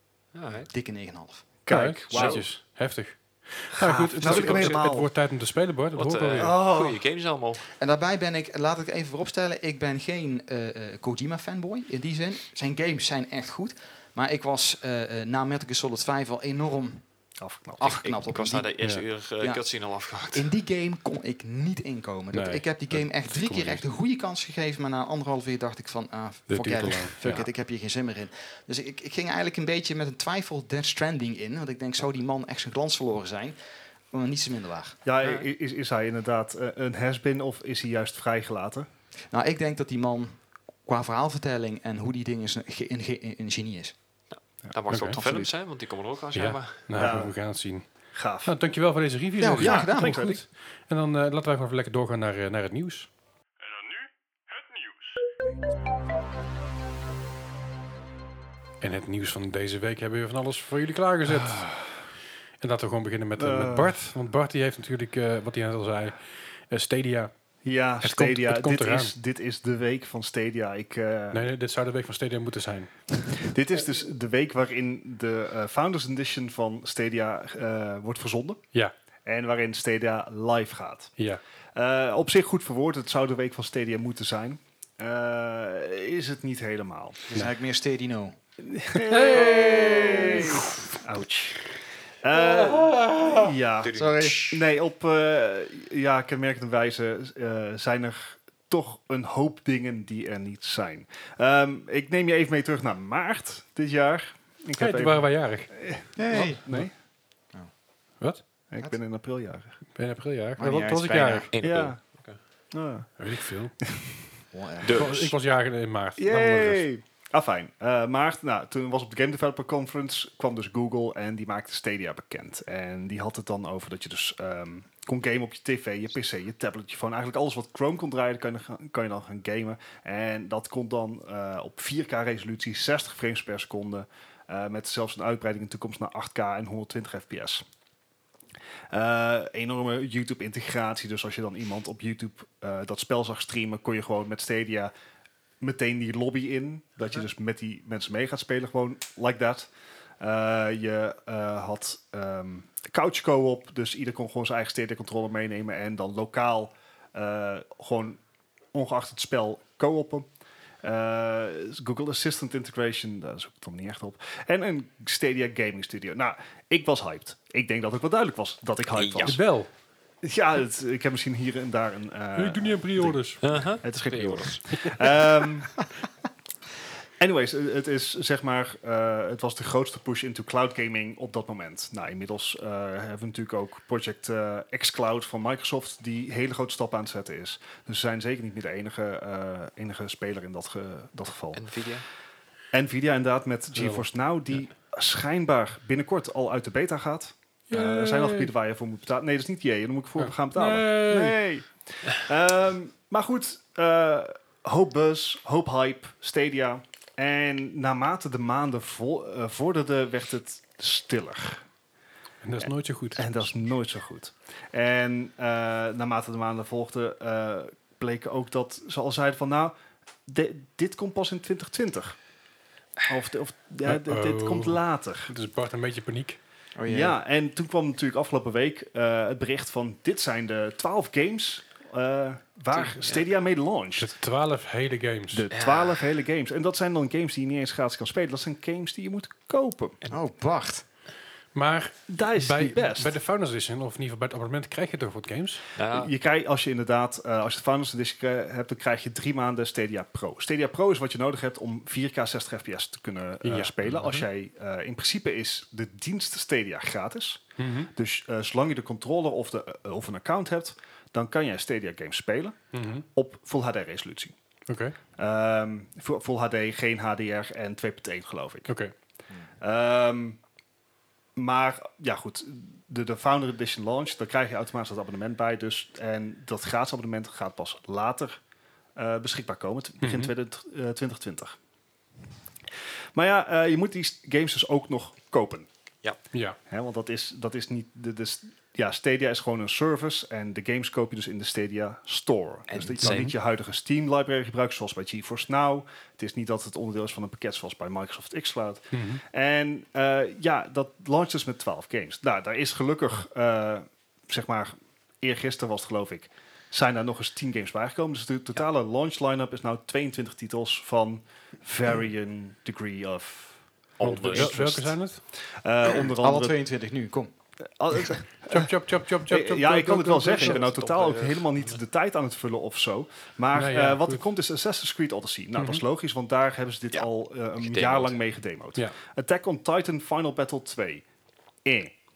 Alright. dikke 9,5. Kijk. Netjes. Heftig. Nou goed, het, Nou is- het- het wordt tijd om te spelen, Bart. Dat Wat. Oh. goede games allemaal. En daarbij ben ik, laat ik even vooropstellen, ik ben geen eh, eh, Kojima-fanboy in die zin. Zijn games zijn echt goed. Maar ik was eh, eh, na Metal Gear Solid 5 al enorm Afgeknapt. afgeknapt. Ik op was die- na de eerste Ja. uur uh, Ja. cutscene al afgehakt. In die game kon ik niet inkomen. Dat, Nee, ik heb die game echt drie keer echt een goede kans gegeven. Maar na anderhalf uur dacht ik van, ah, duurt it. Fuck Ja. it, ik heb hier geen zin meer in. Dus ik, ik ging eigenlijk een beetje met een twijfel Death Stranding in. Want ik denk, zou die man echt zijn glans verloren zijn? Maar niets te minder waar. Ja, is, is hij inderdaad eh, een has-been of is hij juist vrijgelaten? Nou, ik denk dat die man qua verhaalvertelling en hoe die dingen is, een, een genie is. Dat mag Oké. ook de films zijn, want die komen er ook aan. Ja. Zeg maar. Nou, Ja. we gaan het zien. Gaaf. Nou, dankjewel voor deze review. Ja, graag gedaan. thanks, Goed. En dan eh, laten wij gewoon even lekker doorgaan naar, eh, naar het nieuws. En het nieuws van deze week hebben we van alles voor jullie klaargezet. En laten we gewoon beginnen met, eh, met. Bart. Want Bart die heeft natuurlijk, eh, wat hij net al zei, eh, Stadia. Ja, Het komt- Stadia. het komt dit, eraan. is, dit is de week van Stadia. Ik, eh, Nee, nee, dit zou de week van Stadia moeten zijn. Dit is dus de week waarin de eh, Founders Edition van Stadia eh, wordt verzonden. Ja, En waarin Stadia live gaat. ja. Eh, op zich goed verwoord. Het zou de week van Stadia moeten zijn. Eh, is het niet helemaal. Dus eigenlijk meer Stedino. Hey! Ouch. Eh, ja. Sorry. Nee, op eh ja, kenmerkende wijze eh, zijn er toch een hoop dingen die er niet zijn. Ehm, ik neem je even mee terug naar maart dit jaar. Ik Hey, heb toen even- waren wij jarig. Nee. Nee, Wat? ik ben in april jarig. Ben je in april jarig? Maar Wat was ik jarig? Eén Ja. Oké. Ah. Weet ik veel. Dus. Ik was- Ik was jarig in maart. Nou, maar! Ah, fijn. Eh, maart, nou, toen was op de Game Developer Conference, kwam dus Google en die maakte Stadia bekend. En die had het dan over dat je dus ehm, kon gamen op je tv, je pc, je tablet, je phone. Eigenlijk alles wat Chrome kon draaien, kan je, dan- kan je dan gaan gamen. En dat kon dan eh, op 4K resolutie, 60 frames per seconde. Eh, met zelfs een uitbreiding in de toekomst naar 8K en 120 fps. Enorme YouTube-integratie. Dus als je dan iemand op YouTube dat spel zag streamen, kon je gewoon met Stadia meteen die lobby in. Dat je dus met die mensen mee gaat spelen, gewoon like that. Eh, je eh, had ehm, couch co-op, dus ieder kon gewoon zijn eigen Stadia-controller meenemen en dan lokaal eh, gewoon ongeacht het spel co-oppen. Eh, Google Assistant Integration, daar zoek ik dan niet echt op. En een Stadia Gaming Studio. Nou, ik was hyped. Ik denk dat het wel duidelijk was dat ik hyped Ja. was. De bel. Ja, het- ik heb misschien hier en daar een... eh, ik doe niet aan pre-orders. Uh-huh. het is geen Pre-orders. Ehm, anyways, het is zeg maar, eh, het was de grootste push into cloud gaming op dat moment. Nou, inmiddels eh, hebben we natuurlijk ook Project eh, xCloud van Microsoft, die hele grote stappen aan het zetten is. Dus ze zijn zeker niet meer de enige, eh, enige speler in dat, ge- dat geval. Nvidia. Nvidia inderdaad met GeForce Now, die schijnbaar binnenkort al uit de beta gaat. Eh, er zijn al gebieden waar je voor moet betalen. Nee, dat is niet je. Dan moet ik voor Ja. gaan betalen. Nee. Nee. Ehm, maar goed, eh, hoop buzz, hoop hype, Stadia. En naarmate de maanden vo eh, vorderden, werd het stiller. En dat is nooit zo goed. En dat is nooit zo goed. En eh, naarmate de maanden volgden, eh, bleken ook dat ze al zeiden van... nou, di- dit komt pas in 2020. Of, de- of ja, dit, dit Uh-oh. komt later. Het is Bart een beetje paniek. Oh. Ja, en toen kwam natuurlijk afgelopen week eh, het bericht van... dit zijn de 12 games eh, waar Ja. Stadia mee launched. De 12 hele games. De Ja. 12 hele games. En dat zijn dan games die je niet eens gratis kan spelen. Dat zijn games die je moet kopen. Oh, Bart. Maar Dat is bij, best. bij de Founders Edition, of in ieder geval bij het abonnement, krijg je toch wat games? Nou, Je krijgt, als je inderdaad, eh, als je de Founders Edition hebt, dan krijg je drie maanden Stadia Pro. Stadia Pro is wat je nodig hebt om 4K 60 fps te kunnen eh, Ja. spelen. Als Mhm. jij, eh, in principe is de dienst Stadia gratis. Dus eh, zolang je de controller of, de, of een account hebt, dan kan jij Stadia games spelen Mhm. op Full HD resolutie. Oké, Ehm, fu- Full HD, geen HDR en 2.1 geloof ik. oké. Ehm, maar ja, goed. De, de Founder Edition launch, daar krijg je automatisch dat abonnement bij. Dus, en dat gratis abonnement gaat pas later eh, beschikbaar komen, t- begin Mhm. 20, eh, 2020. Maar ja, eh, je moet die games dus ook nog kopen. Ja, Hè, want dat is, dat is niet. De, de, ja, Stadia is gewoon een service. En de games koop je dus in de Stadia Store. En dus je kan niet je huidige Steam library gebruiken, zoals bij GeForce Now. Het is niet dat het onderdeel is van een pakket zoals bij Microsoft xCloud. Mhm. En eh, ja, dat launcht dus met 12 games. Nou, daar is gelukkig, eh, zeg maar, eergisteren was het geloof ik, zijn daar nog eens 10 games bijgekomen. Dus de totale launch line-up is nou 22 titels van varying degree of welke zijn het? Eh, onder Alle andere... 22 nu, kom. Chop, chop, chop, chop, chop, Eh, chop. ja, ik kan het wel zeggen. Ik ben nou totaal ook helemaal niet de tijd aan het vullen of zo. Maar ja, eh, wat er komt is Assassin's Creed Odyssey. Nou, dat is Mhm. logisch, want daar hebben ze dit Ja, al eh, een jaar lang mee gedemoed. Ja. Attack on Titan Final Battle 2. Eh.